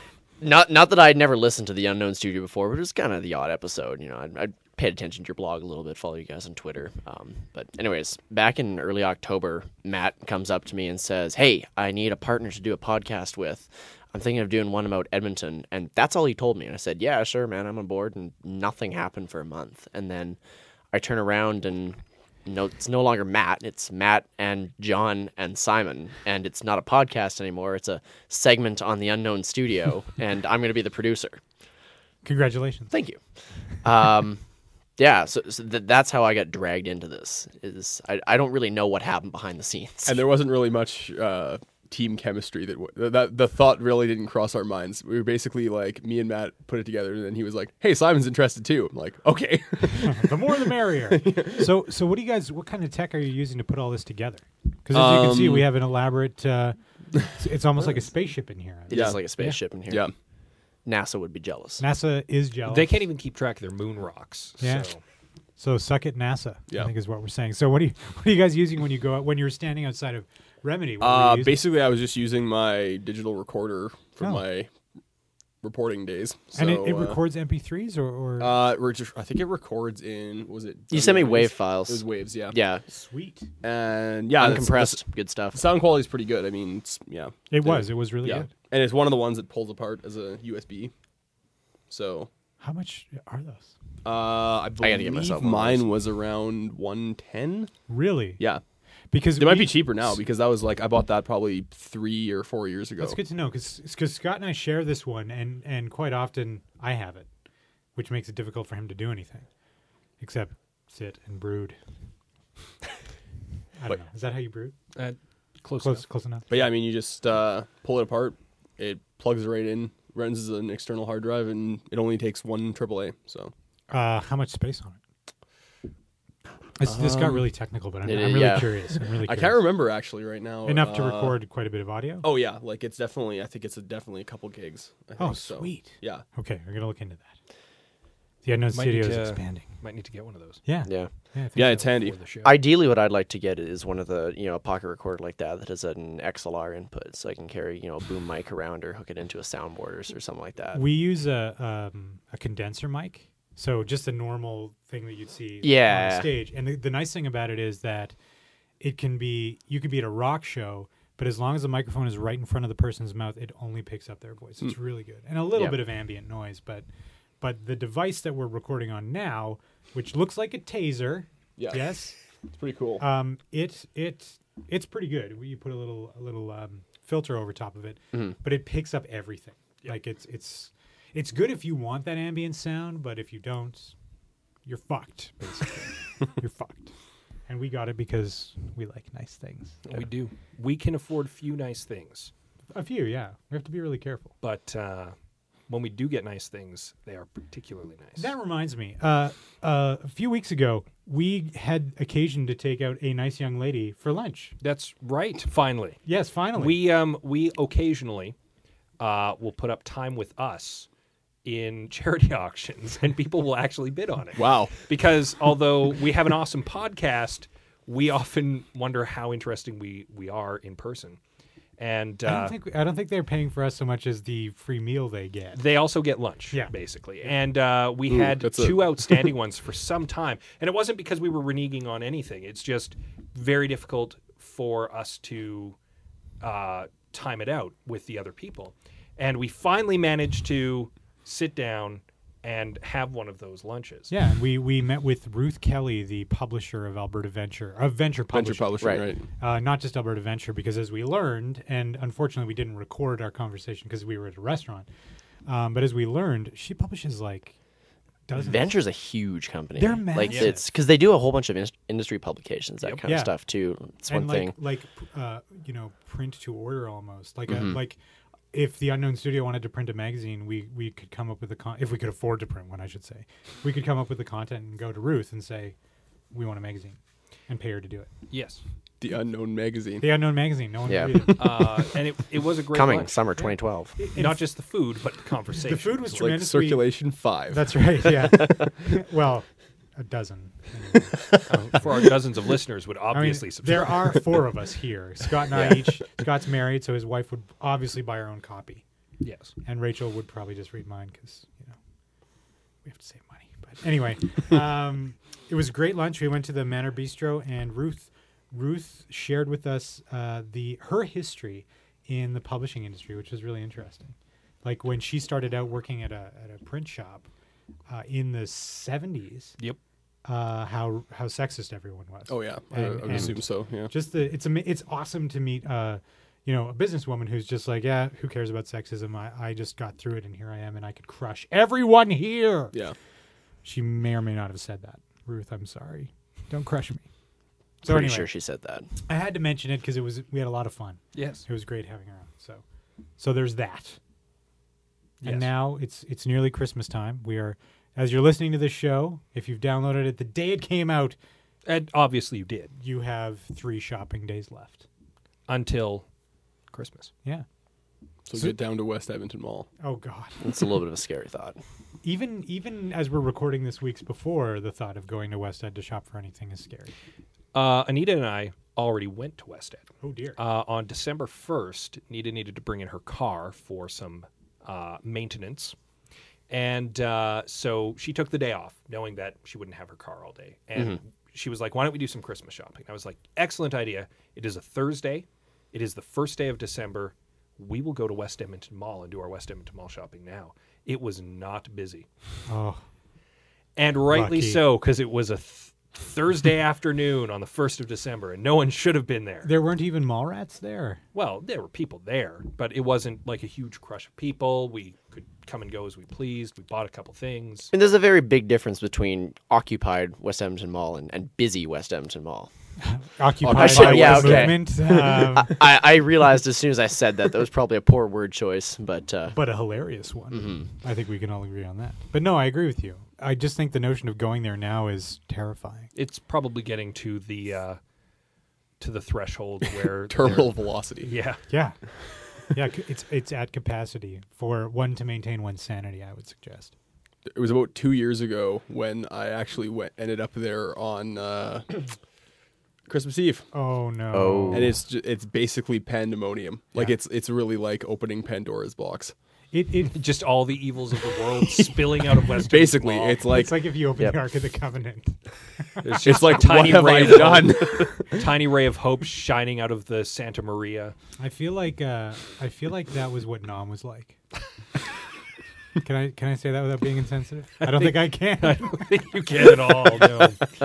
not not that I'd never listened to the Unknown Studio before, but it was kind of the odd episode. You know, I, I paid attention to your blog a little bit, follow you guys on Twitter. Um, but anyways, back in early October, Matt comes up to me and says, "Hey, I need a partner to do a podcast with." I'm thinking of doing one about Edmonton, and that's all he told me. And I said, "Yeah, sure, man, I'm on board." And nothing happened for a month, and then I turn around and no, it's no longer Matt. It's Matt and John and Simon, and it's not a podcast anymore. It's a segment on the Unknown Studio, and I'm going to be the producer. Congratulations. Thank you. Um, yeah, so, so th- that's how I got dragged into this. Is I, I don't really know what happened behind the scenes. and there wasn't really much uh, team chemistry that, w- that the thought really didn't cross our minds. We were basically like me and Matt put it together, and then he was like, "Hey, Simon's interested too." I'm like, "Okay." the more the merrier. So, so what do you guys? What kind of tech are you using to put all this together? Because as you can see, Um, we have an elaborate. Uh, it's, it's almost like a spaceship in here. It's Yeah. just like a spaceship in here. yeah, NASA would be jealous. NASA is jealous. They can't even keep track of their moon rocks. Yeah. So. So suck it, NASA. I Yeah. think is what we're saying. So what are you? What are you guys using when you go out? When you're standing outside of Remedy? What were you uh, using? basically, I was just using my digital recorder from Oh. my reporting days. So, and it, it uh, records MP3s or, or Uh, re- just- I think it records in was it? You sent me waves? wave files. It was waves, yeah. yeah, sweet. and yeah, that's- that's- uncompressed. Good The stuff. sound quality's pretty good. I mean, it's, yeah, It was. It was really yeah, good. and it's one of the ones that pulls apart as a USB. So How much are those? uh, I believe gotta get myself one of mine was around one ten. Really? Yeah, Because they might we- be cheaper now because that was like I bought that probably three or four years ago. That's good to know because Scott and I share this one, and and quite often I have it, which makes it difficult for him to do anything except sit and brood. I don't know. Is that how you brood? Uh, close, Close, enough. close enough. But yeah, I mean, you just uh, pull it apart, it plugs right in, runs as an external hard drive, and it only takes one AAA. So Uh, how much space on it? It's, this Um, got really technical, but I'm, it- I'm really yeah. curious. I'm really I curious. can't remember actually right now enough to uh, record quite a bit of audio. Oh yeah, like it's definitely. I think it's a, definitely a couple gigs. I Oh, think, so. sweet. Yeah, Okay, we're gonna look into that. The unknown Might studio need is to- uh, expanding. Might need to get one of those. Yeah, Yeah. yeah. I think yeah, so. it's handy. for the show. Ideally, what I'd like to get is one of the you know a pocket recorder like that that has an XLR input, so I can carry you know a boom mic around or hook it into a soundboard or, or something like that. We use a um, a condenser mic, so just a normal thing that you'd see on Yeah. stage. And the, the nice thing about it is that it can be you could be at a rock show, but as long as the microphone is right in front of the person's mouth, it only picks up their voice. It's Mm. really good, and a little Yeah. bit of ambient noise, but but the device that we're recording on now, which looks like a taser, Yeah. yes, It's pretty cool. um, it it it's pretty good. You put a little a little um, filter over top of it, but it picks up everything. Like it's it's it's good if you want that ambient sound, but if you don't, you're fucked. Basically, you're fucked. And we got it because we like nice things. we do. We can afford few nice things, A few, yeah. We have to be really careful. but uh, when we do get nice things, they are particularly nice. That reminds me. Uh, uh, a few weeks ago, we had occasion to take out a nice young lady for lunch. That's right. Finally, Yes, finally. we um we occasionally uh, will put up time with us in charity auctions, and people will actually bid on it. wow. because although we have an awesome podcast, we often wonder how interesting we we are in person, and I don't uh, think I don't think they're paying for us so much as the free meal they get. they also get lunch, Yeah. basically. And uh, we had that's a- two outstanding ones for some time, and it wasn't because we were reneging on anything. It's just very difficult for us to uh, time it out with the other people, and we finally managed to sit down and have one of those lunches. Yeah, and we we met with Ruth Kelly, the publisher of Alberta Venture, of Venture Publishing. Venture publishing, Right. right? Uh, not just Alberta Venture, because as we learned, and unfortunately we didn't record our conversation because we were at a restaurant. Um, but as we learned, she publishes like dozens. Venture's a huge company. They're Like massive. it's because they do a whole bunch of in- industry publications, that kind Yeah. of stuff too. It's one and thing. like like uh, you know print to order almost like Mm-hmm. a, like if the unknown studio wanted to print a magazine we we could come up with the con- if we could afford to print one i should say we could come up with the content and go to ruth and say we want a magazine and pay her to do it Yes. the Unknown magazine. The Unknown Magazine. No one Yeah. yeah. read it. uh, and it, it was a great Coming lunch. summer 2012. Not just the food, but the conversation. The food was It's like tremendously. Circulation Five. That's right. Yeah. well, a dozen. Uh, for our dozens of listeners would I mean, obviously subscribe. there are four of us here. Scott and I each. Scott's married, so his wife would obviously buy her own copy, yes. and Rachel would probably just read mine because you know we have to save money. But anyway, um, it was a great lunch. We went to the Manor Bistro, and Ruth Ruth shared with us uh, the her history in the publishing industry, which was really interesting. Like when she started out working at a at a print shop uh, in the seventies, Yep. uh, how how sexist everyone was. Oh yeah, I, I And- would and- assume so. Yeah. just the it's ama- it's awesome to meet uh you know a businesswoman who's just like yeah who cares about sexism I, I just got through it and here i am and i could crush everyone here Yeah. she may or may not have said that ruth i'm sorry don't crush me so Pretty anyway sure she said that. i had to mention it because it was we had a lot of fun Yes. it was great having her on so so there's that Yes. and now it's it's nearly christmas time we are as you're listening to this show if you've downloaded it the day it came out And obviously you did you have three shopping days left until Christmas. yeah So get down to West Edmonton Mall. oh god It's a little bit of a scary thought. even even as we're recording this week's before, the thought of going to West Ed to shop for anything is scary. Uh, Anita and I already went to West End. Oh dear. Uh, on December 1st, Nita needed to bring in her car for some uh, maintenance. And uh, so she took the day off, knowing that she wouldn't have her car all day. And she was like, Why don't we do some Christmas shopping? And I was like, Excellent idea. It is a Thursday. It is the first day of December. We will go to West Edmonton Mall and do our West Edmonton Mall shopping now. It was not busy. oh, And rightly Lucky. so, because it was a th- Thursday afternoon on the 1st of December, and no one should have been there. there weren't even mall rats there. Well, there were people there, but it wasn't like a huge crush of people. We could come and go as we pleased. We bought a couple things. I mean, there's a very big difference between occupied West Edmonton Mall and, and busy West Edmonton Mall. Oh, Occupied I by see. Yeah, the okay. movement, um, I, I realized as soon as I said that that was probably a poor word choice, but uh, Mm-hmm. but a hilarious one. I think we can all agree on that. But no, I agree with you. I just think the notion of going there now is terrifying. It's probably getting to the uh, to the threshold where Terminal velocity. they're- Yeah, Yeah, yeah, c- it's it's at capacity for one to maintain one's sanity. I would suggest. It was about two years ago when I actually went ended up there on uh, Christmas Eve. Oh no. Oh. And it's ju- it's basically pandemonium. Like it's it's really like opening Pandora's box. It, it just all the evils of the world spilling out of West. Basically, Mall. it's like it's like if you open Yep. the Ark of the Covenant. There's just it's like what tiny have I ray of done? a tiny ray of hope shining out of the Santa Maria. I feel like uh, I feel like that was what Nam was like. can I can I say that without being insensitive? I don't think, I can. you get it all. No.